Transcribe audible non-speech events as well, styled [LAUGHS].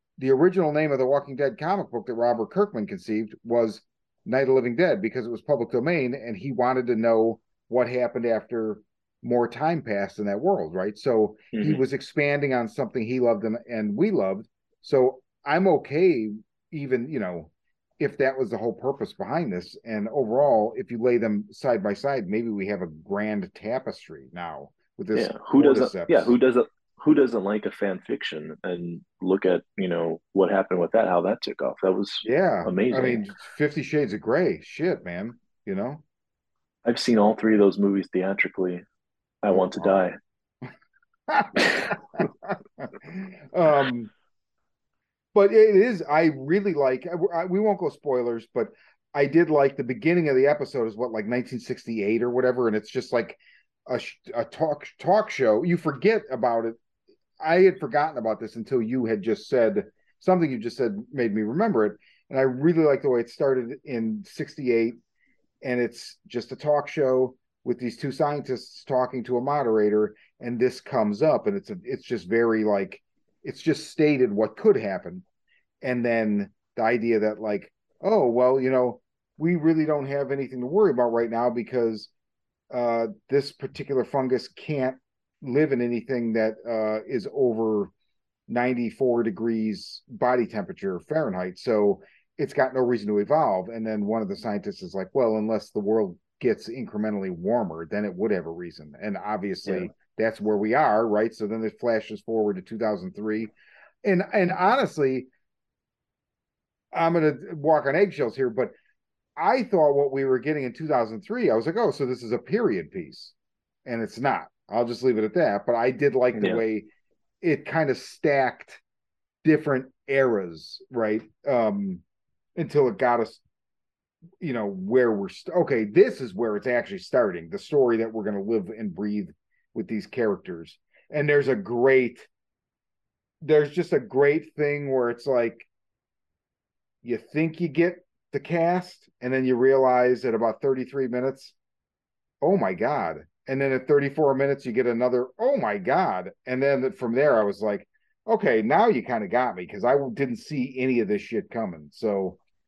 the original name of the Walking Dead comic book that Robert Kirkman conceived was Night of Living Dead because it was public domain, and he wanted to know what happened after more time passed in that world, right? So mm-hmm. he was expanding on something he loved and, and we loved. So I'm okay, even you know, if that was the whole purpose behind this. And overall, if you lay them side by side, maybe we have a grand tapestry now with this. Yeah, who doesn't? Yeah, who doesn't? Who doesn't like a fan fiction and look at you know what happened with that, how that took off? That was yeah amazing. I mean, Fifty Shades of Grey, shit, man. You know, I've seen all three of those movies theatrically. I oh, want to die. [LAUGHS] um, but it is. I really like. I, we won't go spoilers, but I did like the beginning of the episode. Is what like 1968 or whatever, and it's just like a, a talk talk show. You forget about it. I had forgotten about this until you had just said something. You just said made me remember it, and I really like the way it started in '68, and it's just a talk show with these two scientists talking to a moderator, and this comes up, and it's a, it's just very like it's just stated what could happen, and then the idea that like oh well you know we really don't have anything to worry about right now because uh, this particular fungus can't live in anything that uh, is over 94 degrees body temperature Fahrenheit. So it's got no reason to evolve. And then one of the scientists is like, well, unless the world gets incrementally warmer, then it would have a reason. And obviously yeah. That's where we are, right? So then it flashes forward to 2003. And and honestly, I'm going to walk on eggshells here, but I thought what we were getting in 2003, I was like, oh, so this is a period piece. And it's not. I'll just leave it at that. But I did like the yeah. way it kind of stacked different eras, right? Um, until it got us you know where we're st- okay this is where it's actually starting the story that we're going to live and breathe with these characters. And there's a great there's just a great thing where it's like you think you get the cast and then you realize at about 33 minutes oh my god. And then at 34 minutes you get another oh my god. And then from there i was like okay now you kind of got me because i didn't see any of this shit coming. So